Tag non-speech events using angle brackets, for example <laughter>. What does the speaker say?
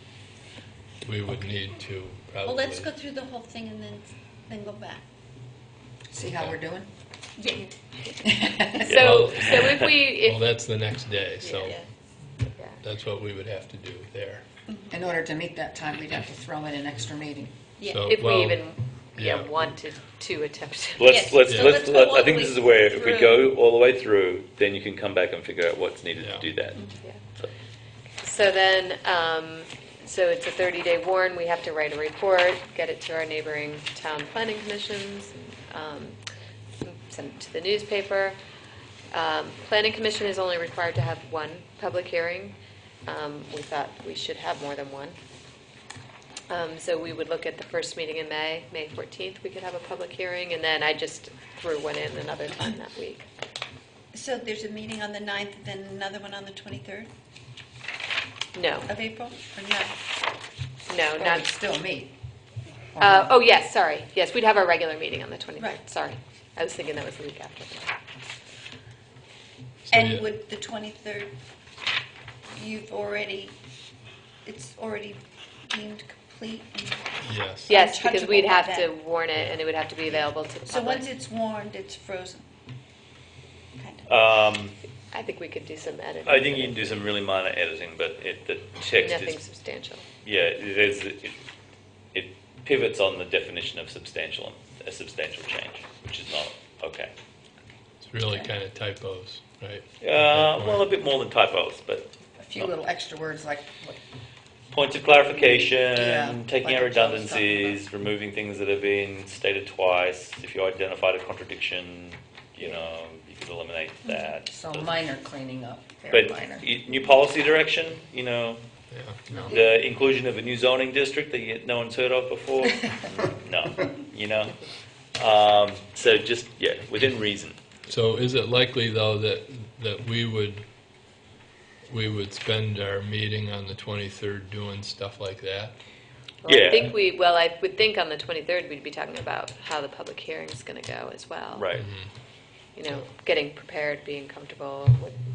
we would need to probably. Well, let's go through the whole thing and then, then go back. See how we're doing? Yeah. So, so if we, Well, if, that's the next day, so Yeah. yeah. that's what we would have to do there. In order to meet that time, we'd have to throw in an extra meeting. Yeah. So, if we well, even, yeah, yeah. wanted to attempt. Let's, Yes, let's, so let's, let's let- go I all think the this is way where, if we through. go all the way through, then you can come back and figure out what's needed Yeah. to do that. Yeah. So- So then, um, so it's a 30-day warn, we have to write a report, get it to our neighboring town planning commissions, um, send it to the newspaper. Um, Planning commission is only required to have one public hearing. Um, We thought we should have more than one. Um, So we would look at the first meeting in May, May 14th, we could have a public hearing, and then I just threw one in another time that week. So there's a meeting on the 9th, then another one on the 23rd No, of April, or no? no, Or not, we'd still meet. Uh, Or not. Oh, yes, sorry. Yes, we'd have our regular meeting on the 23rd, Uh-huh. Right. sorry. I was thinking that was the week after. so yeah. And would the 23rd, you've already, it's already deemed complete? and- Yes. Yes, because Untouchable we'd have by to then. warn it, and it would have to be available to the So once public. it's warned, it's frozen? Kind of. Um, I think we could do some editing. I think you can do some really minor editing, but it, the text Nothing is, substantial. yeah, it is, it- it pivots on the definition of substantial, a substantial change, which is not okay. It's really kind of typos, right? Uh, well, a bit more than typos, but A few little extra words like, what- points of Yeah, clarification, like taking out the job's talking about. redundancies, removing things that have been stated twice. If you identified a contradiction, you know, you could eliminate that. Mm-hmm. so minor cleaning up, very But minor. y- new policy direction, you know, Yeah, no. the inclusion of a new zoning district that yet no one's heard of <laughs> before, no, you know. Um, so just, yeah, within reason. So is it likely, though, that, that we would, we would spend our meeting on the 23rd doing stuff like that? Well, I Yeah. think we, well, I would think on the 23rd, we'd be talking about how the public hearing's going to go as well. Right. You know, getting prepared, being comfortable with